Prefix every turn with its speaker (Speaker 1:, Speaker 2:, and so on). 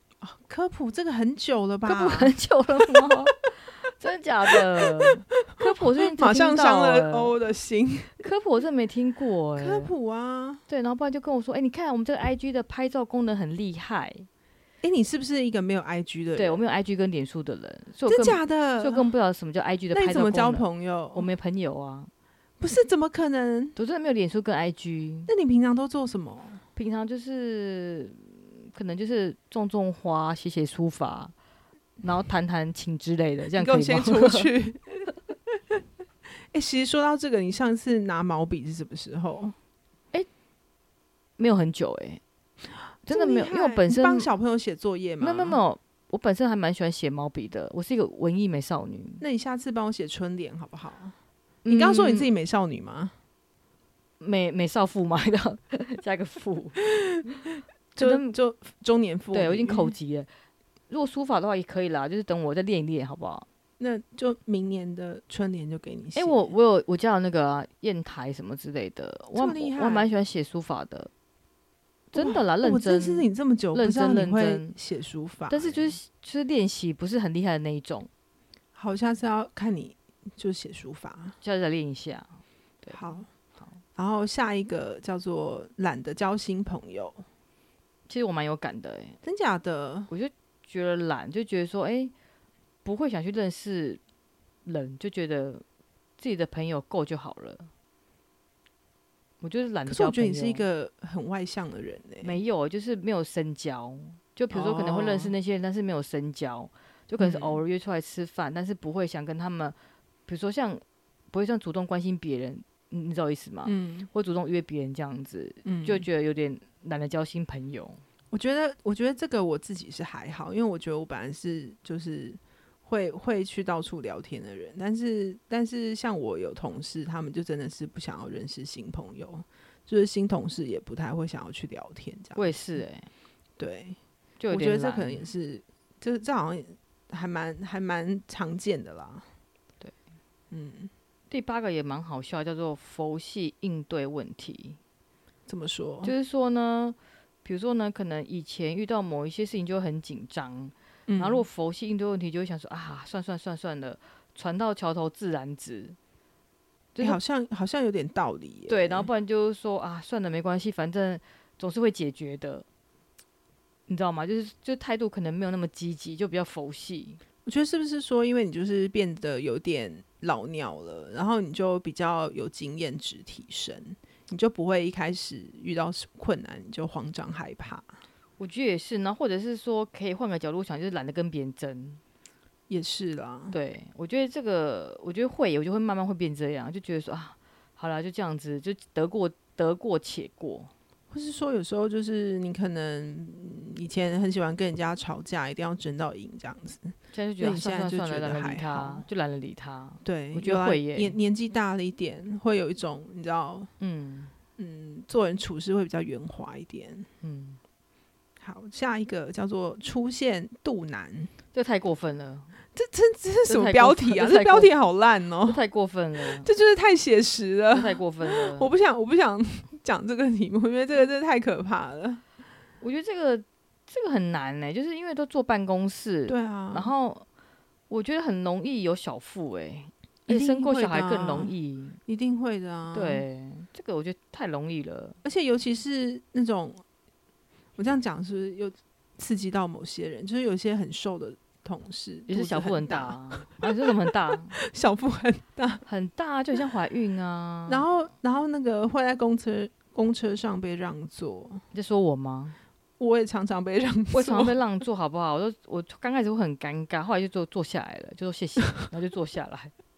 Speaker 1: 科普这个很久了吧？
Speaker 2: 科普很久了吗？ 真的假的？科普我最近才
Speaker 1: 马上
Speaker 2: 听
Speaker 1: 伤
Speaker 2: 到
Speaker 1: 了
Speaker 2: 欸
Speaker 1: 欧的心。
Speaker 2: 科普我真的没听过哎、
Speaker 1: 科普啊，
Speaker 2: 对，然后不然就跟我说，哎、你看我们这个 IG 的拍照功能很厉害。
Speaker 1: 哎、你是不是一个没有 IG 的人？
Speaker 2: 对我没有 IG 跟脸书的人，所以我
Speaker 1: 真假
Speaker 2: 更所以我
Speaker 1: 的？
Speaker 2: 更不知道什么叫 IG 的
Speaker 1: 那
Speaker 2: 拍
Speaker 1: 你
Speaker 2: 照
Speaker 1: 怎
Speaker 2: 功
Speaker 1: 么
Speaker 2: 能。
Speaker 1: 交朋友？
Speaker 2: 我没朋友啊，
Speaker 1: 不是怎么可能？
Speaker 2: 我真的没有脸书跟 IG，
Speaker 1: 那你平常都做什么？
Speaker 2: 平常就是嗯可能就是种种花、写写书法，然后弹弹琴之类的，这样
Speaker 1: 你
Speaker 2: 可
Speaker 1: 跟我
Speaker 2: 以
Speaker 1: 先
Speaker 2: 吗？
Speaker 1: 出去。哎、其实说到这个，你上次拿毛笔是什么时候？
Speaker 2: 没有很久哎、真的
Speaker 1: 这么
Speaker 2: 没有，
Speaker 1: 厉
Speaker 2: 因为我
Speaker 1: 害
Speaker 2: 本
Speaker 1: 你
Speaker 2: 身
Speaker 1: 帮啊小朋友写作业吗？
Speaker 2: 没有没有没。有，我本身还蛮喜欢写毛笔的，我是一个文艺美少女。
Speaker 1: 那你下次帮我写春联好不好？你刚刚说你自
Speaker 2: 己
Speaker 1: 己美少女吗？
Speaker 2: 嗯美美少妇嘛， 要加个妇，
Speaker 1: 就
Speaker 2: 真的
Speaker 1: 就中年妇女，
Speaker 2: 对我已经口急了。如果书法的话也可以啦，就是等我再练一练，好不好？
Speaker 1: 那就明年的春联就给你写。
Speaker 2: 哎、我我有我家有那个啊砚、台什么之类的，我
Speaker 1: 这
Speaker 2: 还
Speaker 1: 么厉害
Speaker 2: 我还蛮喜欢写书法的，真的啦，
Speaker 1: 哇
Speaker 2: 认
Speaker 1: 我
Speaker 2: 真
Speaker 1: 认。识你这么久，
Speaker 2: 认
Speaker 1: 不知道
Speaker 2: 真
Speaker 1: 你
Speaker 2: 认
Speaker 1: 会
Speaker 2: 真
Speaker 1: 写书法欸，
Speaker 2: 但是就是就是练习不是很厉害的那一种，
Speaker 1: 好，下次要看你就写书法。
Speaker 2: 下次再练一下。对
Speaker 1: 好，
Speaker 2: 好，
Speaker 1: 然后下一个叫做懒得交新朋友，
Speaker 2: 其实我蛮有感的哎、
Speaker 1: 真假的？
Speaker 2: 我就觉得懒，就觉得说，哎、不会想去认识人，就觉得自己的朋友够就好了。我就是懒得
Speaker 1: 可是
Speaker 2: 交
Speaker 1: 我觉
Speaker 2: 朋
Speaker 1: 得
Speaker 2: 友。
Speaker 1: 你是一个很外向的人呢、
Speaker 2: 没有，就是没有深交。就比如说可能会认识
Speaker 1: 哦
Speaker 2: 那些人，但是没有深交，就可能是
Speaker 1: 嗯
Speaker 2: 偶尔约出来吃饭，但是不会想跟他们，比如说像不会像主动关心别人，你你知道我意思吗？
Speaker 1: 嗯
Speaker 2: 会主动约别人这样子，
Speaker 1: 嗯，
Speaker 2: 啊就觉得有点懒得交新朋友。
Speaker 1: 我觉得，我觉得这个我自己是还好，因为我觉得我本来是就是会会去到处聊天的人，但是但是像我有同事，他们就真的是不想要认识新朋友，就是新同事也不太会想要去聊天这样。
Speaker 2: 我也是哎、
Speaker 1: 对，
Speaker 2: 就有
Speaker 1: 我觉
Speaker 2: 点
Speaker 1: 得这
Speaker 2: 懒
Speaker 1: 可能也是，这这好像也还蛮还蛮常见的啦。
Speaker 2: 对，
Speaker 1: 嗯，
Speaker 2: 第八个也蛮好笑，叫做佛系应对问题。
Speaker 1: 怎么说？
Speaker 2: 就是说呢，比如说呢，可能以前遇到某一些事情就会很紧张，
Speaker 1: 嗯
Speaker 2: 然后如果佛系应对问题，就会想说啊，算算算算了，船到桥头自然直。就
Speaker 1: 诶
Speaker 2: 是
Speaker 1: 好像好像有点道理耶。
Speaker 2: 对，然后不然就是说啊，算了，没关系，反正总是会解决的。你知道吗？就是就态度可能没有那么积极，就比较佛系。
Speaker 1: 我觉得是不是说，因为你就是变得有点老鸟了，然后你就比较有经验值提升，你就不会一开始遇到什么困难你就慌张害怕，
Speaker 2: 我觉得也是，然后或者是说可以换个角度想，就是懒得跟别人争。
Speaker 1: 也是啦。
Speaker 2: 对，我觉得这个，我觉得会，我就会慢慢会变这样，就觉得说啊，好啦，就这样子，就得过得过且过。
Speaker 1: 或是说，有时候就是你可能嗯以前很喜欢跟人家吵架，一定要争到赢这样子。
Speaker 2: 现在就觉得、
Speaker 1: 那
Speaker 2: 啊、
Speaker 1: 你
Speaker 2: 算算
Speaker 1: 现在
Speaker 2: 算
Speaker 1: 就
Speaker 2: 了，
Speaker 1: 觉得
Speaker 2: 懒得理
Speaker 1: 还好
Speaker 2: 他，就懒得理他。
Speaker 1: 对，
Speaker 2: 我觉得
Speaker 1: 有啊
Speaker 2: 会耶
Speaker 1: 年年纪大了一点，会有一种你知道，
Speaker 2: 嗯
Speaker 1: 嗯，做人处事会比较圆滑一点。
Speaker 2: 嗯，
Speaker 1: 好，下一个叫做出现肚腩，
Speaker 2: 这太过分了，
Speaker 1: 这是什么
Speaker 2: 太过
Speaker 1: 标
Speaker 2: 分
Speaker 1: 题啊？
Speaker 2: 这
Speaker 1: 这
Speaker 2: 太
Speaker 1: 标
Speaker 2: 过
Speaker 1: 题好烂哦、
Speaker 2: 这太过分了，
Speaker 1: 这就是太写实
Speaker 2: 这
Speaker 1: 了。
Speaker 2: 太过分了。
Speaker 1: 我
Speaker 2: 我
Speaker 1: 不想，我不想 讲这个题目，因为这个真的太可怕了。
Speaker 2: 我觉得这个这个很难呢、就是因为都坐办公室，
Speaker 1: 对啊，
Speaker 2: 然后我觉得很容易有小腹哎、
Speaker 1: 一
Speaker 2: 而且
Speaker 1: 定
Speaker 2: 生过
Speaker 1: 会
Speaker 2: 小
Speaker 1: 的
Speaker 2: 孩更
Speaker 1: 啊
Speaker 2: 容易。
Speaker 1: 一定会的啊。，
Speaker 2: 对，这个我觉得太容易了。
Speaker 1: 而且尤其是那种，我这样讲是不是又刺激到某些人？就是有些很瘦的同事，
Speaker 2: 也是
Speaker 1: 肚子
Speaker 2: 小腹很
Speaker 1: 很
Speaker 2: 大，啊，啊你说什么很大？
Speaker 1: 小腹很大，
Speaker 2: 很大啊，就很像怀孕啊。
Speaker 1: 然后然后那个会在公车公车上被让座，
Speaker 2: 你在说我吗？
Speaker 1: 我也常常被让座，
Speaker 2: 我也常常被让座，好不好？我都我刚开始会很尴尬，后来就坐坐下来了，就说谢谢，然后就坐下 来。